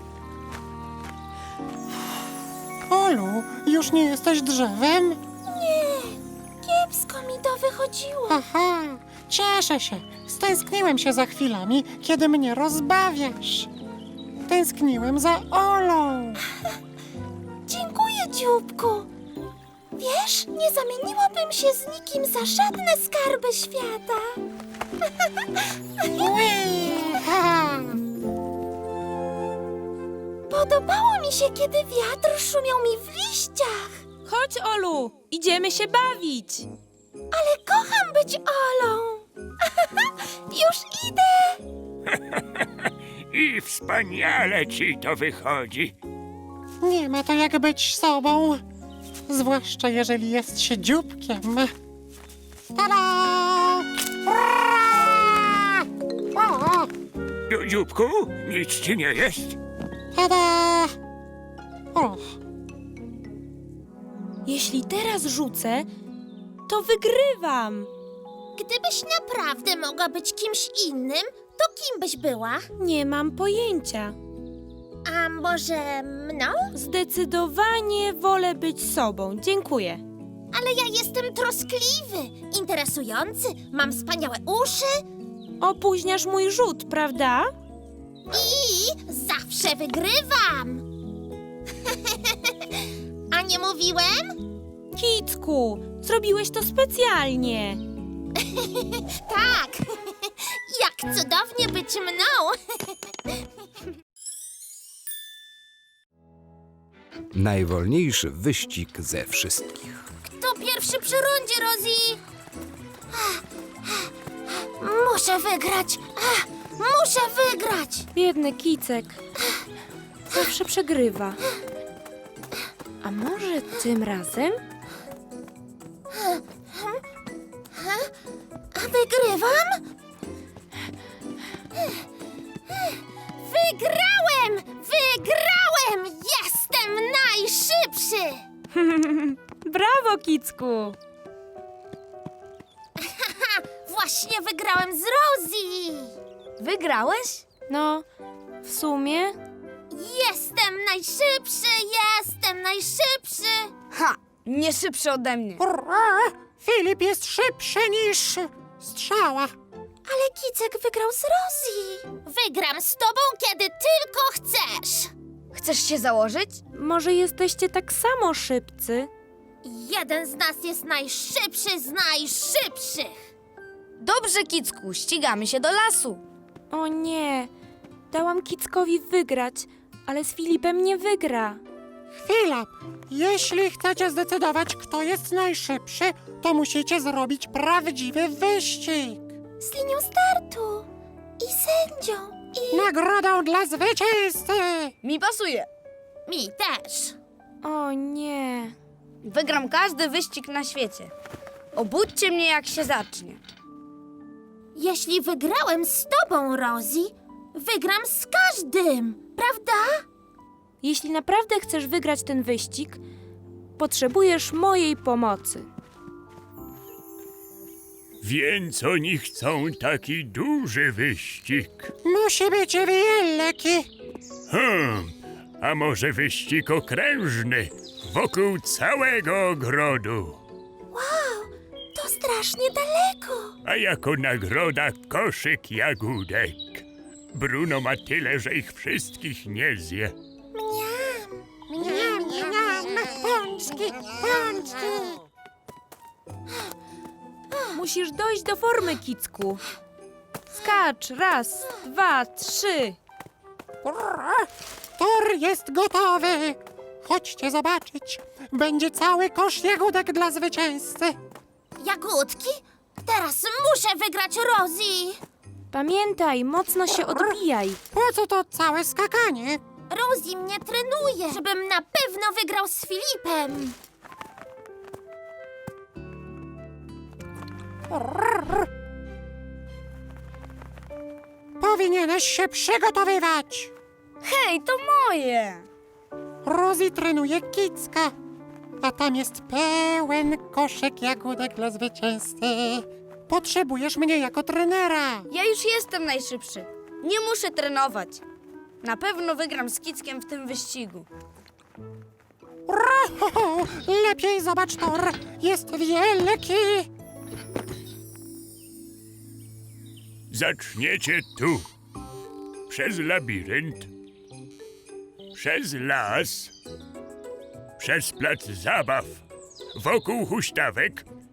Olu, już nie jesteś drzewem? Nie, kiepsko mi to wychodziło. Aha, cieszę się. Stęskniłem się za chwilami, kiedy mnie rozbawiasz. Tęskniłem za Olą. Dziękuję, dzióbku. Wiesz, nie zamieniłabym się z nikim za żadne skarby świata. Podobało mi się, kiedy wiatr szumiał mi w liściach. Chodź, Olu, idziemy się bawić. Ale kocham być Olą. Już idę. I wspaniale ci to wychodzi. Nie ma to jak być sobą. Zwłaszcza jeżeli jest się dzióbkiem. Tada! Ura! O, Du- Dzióbku, nic ci nie jest? tada! O, Jeśli teraz rzucę, to wygrywam. Gdybyś naprawdę mogła być kimś innym, to kim byś była? Nie mam pojęcia. A może mną? Zdecydowanie wolę być sobą. Dziękuję. Ale ja jestem troskliwy, interesujący, mam wspaniałe uszy Opóźniasz mój rzut, prawda? i zawsze wygrywam. A nie mówiłem? Kicku, zrobiłeś to specjalnie. tak! Jak cudownie być mną! Najwolniejszy wyścig ze wszystkich. Kto pierwszy przy rundzie, Rosie? Muszę wygrać! Muszę wygrać! Biedny Kicek. Zawsze przegrywa. A może tym razem? Kicku! Właśnie wygrałem z Rosie! Wygrałeś? No, w sumie Jestem najszybszy! Jestem najszybszy! Ha! Nie szybszy ode mnie. Ura! Filip jest szybszy niż strzała. Ale Kicek wygrał z Rosie! Wygram z tobą, kiedy tylko chcesz! Chcesz się założyć? może jesteście tak samo szybcy? Jeden z nas jest najszybszy z najszybszych! Dobrze, Kicku, ścigamy się do lasu. O nie, dałam Kickowi wygrać, ale z Filipem nie wygra. Chwila. Jeśli chcecie zdecydować, kto jest najszybszy, to musicie zrobić prawdziwy wyścig. Z linią startu! I sędzią! I Nagrodą dla zwycięzcy! Mi pasuje. mi też! O nie. Wygram każdy wyścig na świecie. Obudźcie mnie, jak się zacznie. Jeśli wygrałem z tobą, Rosie, wygram z każdym, prawda? Jeśli naprawdę chcesz wygrać ten wyścig, potrzebujesz mojej pomocy. Więc oni chcą taki duży wyścig. Musi być wielki. Hmm, a może wyścig okrężny wokół całego ogrodu? Wow, to strasznie daleko! A jako nagroda koszyk jagódek. Bruno ma tyle, że ich wszystkich nie zje. Mniam! Miam, miam, pączki, pączki. Musisz dojść do formy, Kicku. Skacz, raz, dwa, trzy. Tor jest gotowy. Chodźcie zobaczyć. Będzie cały kosz jagódek dla zwycięzcy. Jagódki? Teraz muszę wygrać Rosie! Pamiętaj, mocno się odbijaj. Po co to całe skakanie? Rosie mnie trenuje, żebym na pewno wygrał z Filipem! Powinieneś się przygotowywać. Hej, to moje! Rosie trenuje kicka, a tam jest pełen koszek jagódek dla zwycięzcy. Potrzebujesz mnie jako trenera. Ja już jestem najszybszy. Nie muszę trenować. Na pewno wygram z Kickiem w tym wyścigu. Lepiej zobacz tor. Jest wielki. Zaczniecie tu. Przez labirynt. Przez las. Przez plac zabaw. Wokół huśtawek.